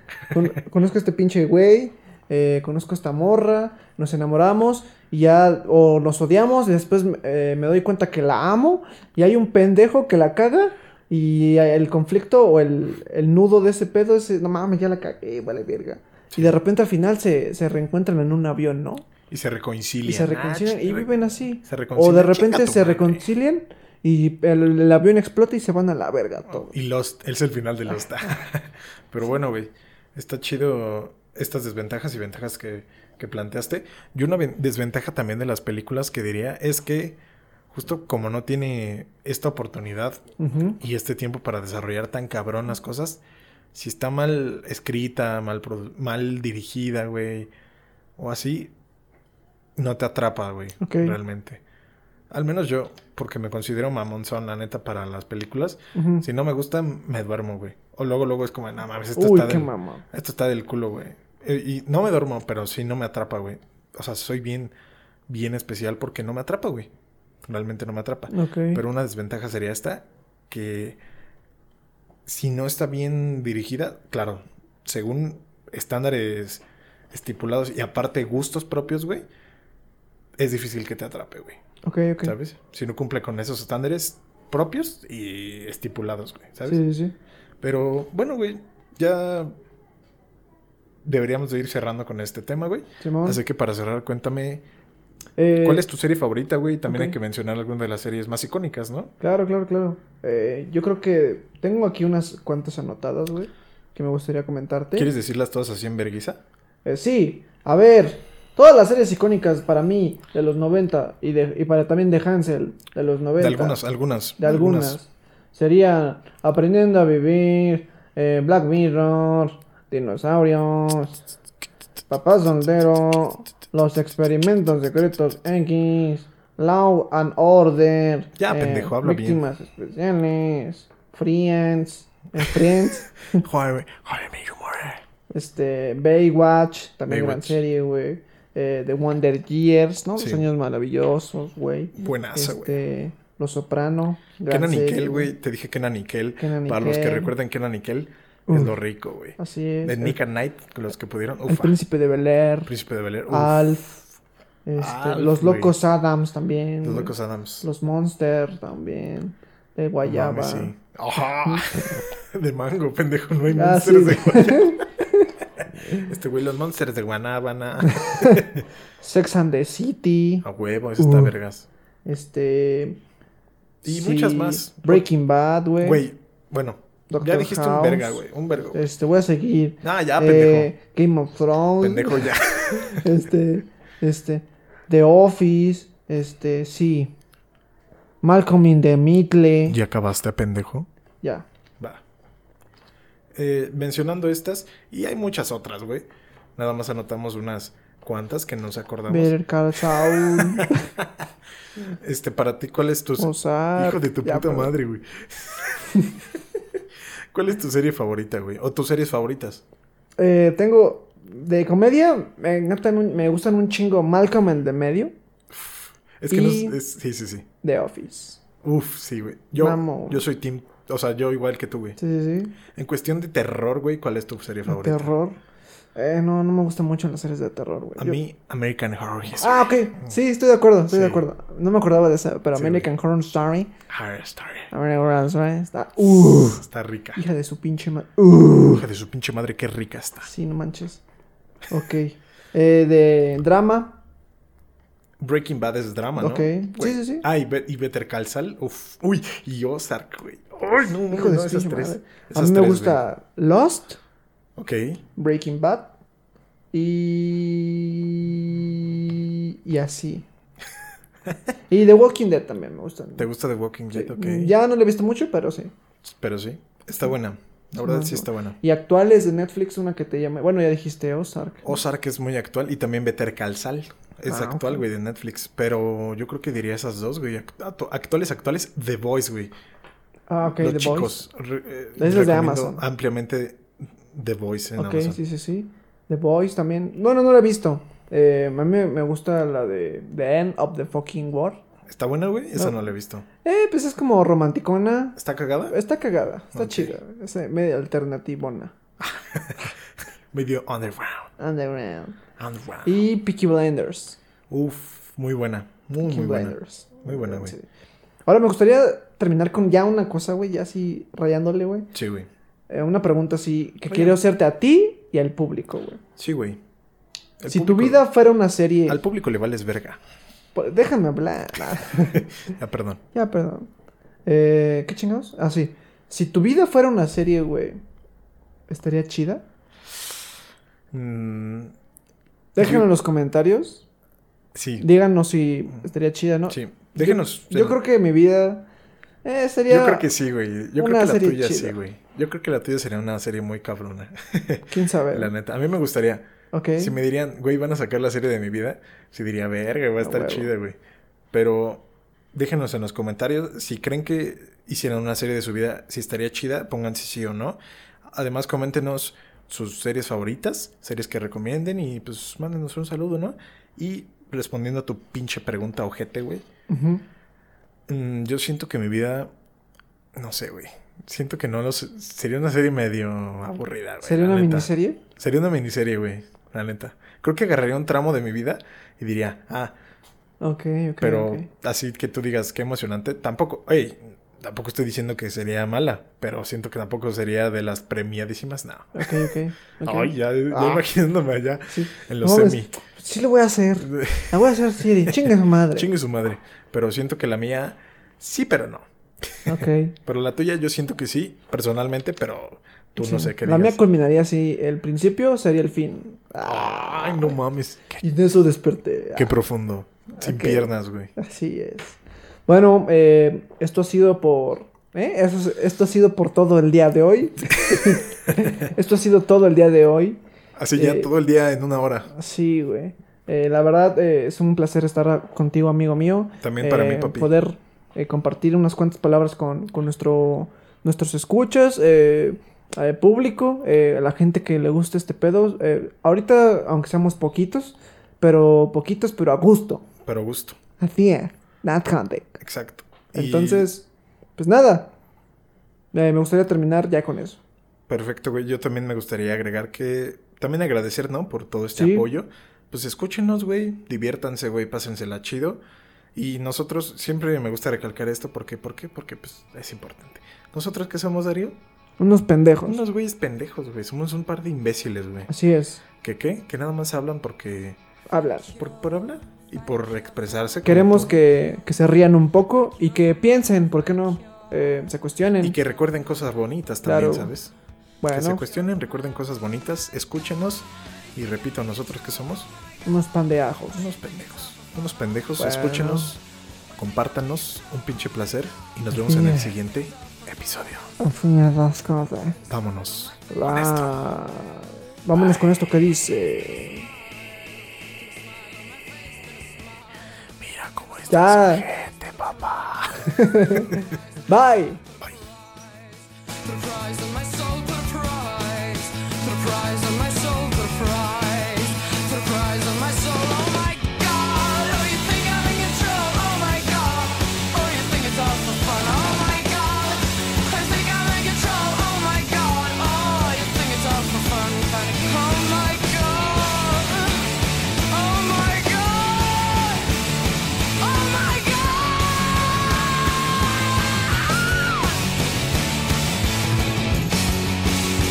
Con- conozco a este pinche güey, eh, conozco a esta morra, nos enamoramos y ya, o nos odiamos, y después eh, me doy cuenta que la amo y hay un pendejo que la caga Y el conflicto o el, el nudo de ese pedo es, no mames, ya la cagué, vale verga. Y de repente al final se, se reencuentran en un avión, ¿no? Y se reconcilian. Y se reconcilian Ah, y chinga, viven así. se O reconcilian. de Chinga repente tu se madre. reconcilian y el, el avión explota y se van a la verga todos. Y Lost, es el final de Lost. Pero bueno, güey, está chido estas desventajas y ventajas que, que planteaste. Y una ven- desventaja también de las películas que diría es que justo como no tiene esta oportunidad Ujú. y este tiempo para desarrollar tan cabrón las cosas, si está mal escrita, mal, produ- mal dirigida, güey, o así, no te atrapa, güey, Ok. realmente. Al menos yo, porque me considero mamonzón, la neta, para las películas. Ujú. Si no me gusta, me duermo, güey. O luego, luego es como, no mames, esto, Uy, está, qué del, mamá. esto está del culo, güey. Eh, Y no me duermo, pero sí no me atrapa, güey. O sea, soy bien, bien especial porque no me atrapa, güey. Realmente no me atrapa. Ok. Pero una desventaja sería esta, que si no está bien dirigida, claro, según estándares estipulados y aparte gustos propios, güey, es difícil que te atrape, güey. ok, ok. ¿Sabes? Si no cumple con esos estándares propios y estipulados, güey. ¿Sabes? Sí, sí, sí. Pero bueno, güey, ya deberíamos de ir cerrando con este tema, güey. Simón. Así que para cerrar, cuéntame, Ah. Eh, ¿cuál es tu serie favorita, güey? También hay ok. que mencionar algunas de las series más icónicas, ¿no? Claro, claro, claro. Eh, yo creo que tengo aquí unas cuantas anotadas, güey, que me gustaría comentarte. ¿Quieres decirlas todas así en verguiza? Eh, sí, a ver, todas las series icónicas para mí de los 90 y, de, y para también de Hansel de los 90. De algunas, algunas. De algunas. Serían Aprendiendo a Vivir, eh, Black Mirror, Dinosaurios, Papá Soltero, Los Experimentos Secretos X, Law and Order, eh, Ya, pendejo, habla bien. Víctimas Especiales, Friends, eh, Friends, Joder, joder, mi humor. este, Baywatch, también gran Baywatch. serie, güey. eh, The Wonder Years, ¿no? Sí. Los años maravillosos, güey. Buenazo, güey. Este, Los Soprano. gran Kenan y serie, Kel, güey. Te dije Kenan y Kel. Kenan y Para los que Kel. recuerdan Kenan y Kel, Uf. es lo rico, güey. Así es. De el- Nick and Knight, los que pudieron. El Ufa. Príncipe de Bel Air, Príncipe de Bel Air. uf. Alf, este, Alf, los güey. Locos Adams también, Los güey, locos Adams. los Monster también, de No Guayaba. mames, sí. Ajá. De mango, pendejo. No hay Ah, monsters sí. de guayaba. Este güey, los monsters de guanábana. Sex and the City, A huevo, eso está Uh. vergas. este Y sí, muchas más. Breaking Bad, güey. Güey, bueno. Doctor Ya dijiste un House. verga, güey. Un vergo. Este, voy a seguir. Ah, ya, pendejo. Eh, Game of Thrones. Pendejo ya. Este, este, The Office, este, sí. Malcolm in the Middle. ¿Ya acabaste, pendejo? Ya. Va. Eh, mencionando estas, y hay muchas otras, güey. Nada más anotamos unas cuantas que nos acordamos. Better Call Saul. Este, para ti, ¿cuál es tu... Ozark, Hijo de tu ya, puta perdón. madre, güey. ¿Cuál es tu serie favorita, güey? O tus series favoritas. Eh, tengo de comedia, me, encantan un- me gustan un chingo Malcolm en the medio, Es que no Y- es, es- Sí, sí, sí. The Office. Uf, sí, güey. Yo, Vamos. yo soy team... O sea, yo igual que tú, güey. Sí, sí, sí. En cuestión de terror, güey, ¿cuál es tu serie favorita? Terror. Eh, no, no me gustan mucho las series de terror, güey. A Yo- mí, American Horror History. Ah, ok. Sí, estoy de acuerdo, estoy de Sí. acuerdo. No me acordaba de esa, pero Sí, American Horror Story. Horror Story. American Horror Story está. Uh, Está rica. hija de su pinche madre. Uh, Hija de su pinche madre, qué rica está. sí, no manches. Ok. Eh, de drama. Breaking Bad es drama, ¿no? Ok. Sí, Güey. sí, sí. Ah, y, Be- y Better Call Saul. Uf. Uy, y Ozark, güey. Uy, no, no, Hijo de no, su esas pinche tres. madre. A Esas mí me tres, gusta Lost. güey. Ok. Breaking Bad y y así. y The Walking Dead también me gustan. ¿Te gusta The Walking Dead? Sí, mm, Ok. Ya no le he visto mucho, pero sí. Pero sí. Está buena. La verdad sí está buena. Y actuales de Netflix, una que te llama. Bueno, ya dijiste Ozark. Ozark es muy actual y también Better Call Saul. Es Ah, actual, ok. güey, de Netflix. Pero yo creo que diría esas dos, güey. Act- actu- Actuales, actuales. The Voice, güey. Ah, ok, Los The Boys. chicos. re- eh, Esa es de recomiendo Amazon. Ampliamente The Voice en Ok, Amazon. sí, sí, sí. The Boys también. Bueno, no la he visto. Eh, a mí me- me gusta la de The End of the Fucking War. ¿Está buena, güey? Esa No. no la he visto. Eh, pues es como romanticona. ¿Está cagada? Está cagada, está Ok. chida. Es eh, medio alternativona. Medio underground. Underground. Underground. Y Peaky Blinders. Uf, muy buena. Muy, Peaky muy buena. Blinders. Muy buena, güey. Sí. Ahora me gustaría terminar con ya una cosa, güey, ya así rayándole, güey. Sí, güey. Eh, una pregunta así que quiero hacerte a ti y al público, güey. Sí, güey. Al Si tu público- vida fuera una serie... Al público le vales verga. po- Déjame hablar. Ah, perdón. ya, perdón. Eh, ¿Qué chingados? Ah, sí. Si tu vida fuera una serie, güey, ¿estaría chida? Mm, Déjenlo en los comentarios. sí. Díganos si estaría chida, ¿no? Sí. Déjenos. Yo, yo creo que mi vida eh, sería. Yo creo que sí, güey. Yo creo Una que la serie tuya chida. sí, güey. Yo creo que la tuya sería una serie muy cabrona. Quién sabe. la neta. A mí me gustaría. Ok. Si me dirían, güey, van a sacar la serie de mi vida, sí diría, verga, va a A estar huevo. chida, güey. Pero déjenos en los comentarios si creen que hicieran una serie de su vida, si estaría chida, pongan si sí o no. Además, coméntenos sus series favoritas, series que recomienden y pues mándenos un saludo, ¿no? Y respondiendo a tu pinche pregunta, ojete, güey. Ujú. Mm, yo siento que mi vida, no sé, güey. Siento que no lo sé. Sería una serie medio aburrida, güey. ¿Sería la una neta. miniserie? Sería una miniserie, güey, la neta. Creo que agarraría un tramo de mi vida y diría, ah, Ok, ok. pero ok. así que tú digas, qué emocionante. Tampoco, oye, tampoco estoy diciendo que sería mala, pero siento que tampoco sería de las premiadísimas, no. Ok, ok, ok. Ay, ya, ya Ah. imaginándome allá Sí. en los No mames, semi. Sí, lo voy a hacer. La voy a hacer serie. Chinga su madre. Chingue su madre. Pero siento que la mía, sí, pero no. Ok. Pero la tuya yo siento que sí, personalmente, pero tú no Sí. sé qué La digas. mía culminaría así. El principio sería el fin. Ay, no mames. Qué, Y de eso desperté. qué profundo. Sin Ah. Ok. piernas, güey. Así es. Bueno, eh, esto ha sido por. ¿eh? Eso es- esto ha sido por todo el día de hoy. esto ha sido todo el día de hoy. Así ya Eh, todo el día en una hora. Sí, güey. Eh, la verdad, eh, es un placer estar a- contigo, amigo mío. También para Eh, mí, papi. Poder eh, compartir unas cuantas palabras con, con nuestro, nuestros escuchas, eh, eh, público, eh, a la gente que le gusta este pedo. Eh, ahorita, aunque seamos poquitos, pero poquitos, pero a gusto. Pero gusto. Así es. That content. Exacto. Y- Entonces, pues nada. Eh, me gustaría terminar ya con eso. Perfecto, güey. Yo también me gustaría agregar que... También agradecer, ¿no? Por todo este Sí. apoyo. Pues escúchenos, güey. Diviértanse, güey. Pásensela chido. Y nosotros... Siempre me gusta recalcar esto. ¿Por qué? ¿Por qué? Porque, pues, es importante. ¿Nosotros qué somos, Darío? Unos pendejos. Unos güeyes pendejos, güey. Somos un par de imbéciles, güey. Así es. ¿Que qué? Que nada más hablan porque... Hablar. Por, por hablar y por expresarse. como Queremos tú. que, que se rían un poco y que piensen, ¿por qué no? Eh, se cuestionen. Y que recuerden cosas bonitas también, Claro. ¿sabes? Que se bueno, cuestionen, recuerden cosas bonitas, escúchenos. Y repito, nosotros que somos unos pandeajos. unos pendejos. Unos pendejos, Bueno. escúchenos, compártanos, un pinche placer. Y nos vemos en el Yeah. siguiente episodio. Enseñadas cosas. Vámonos. con esto. Va. Vámonos con esto que dice. Mira cómo es Ya. gente, papá. Bye. Bye. The rise of my soul. Oh oh, Oh oh oh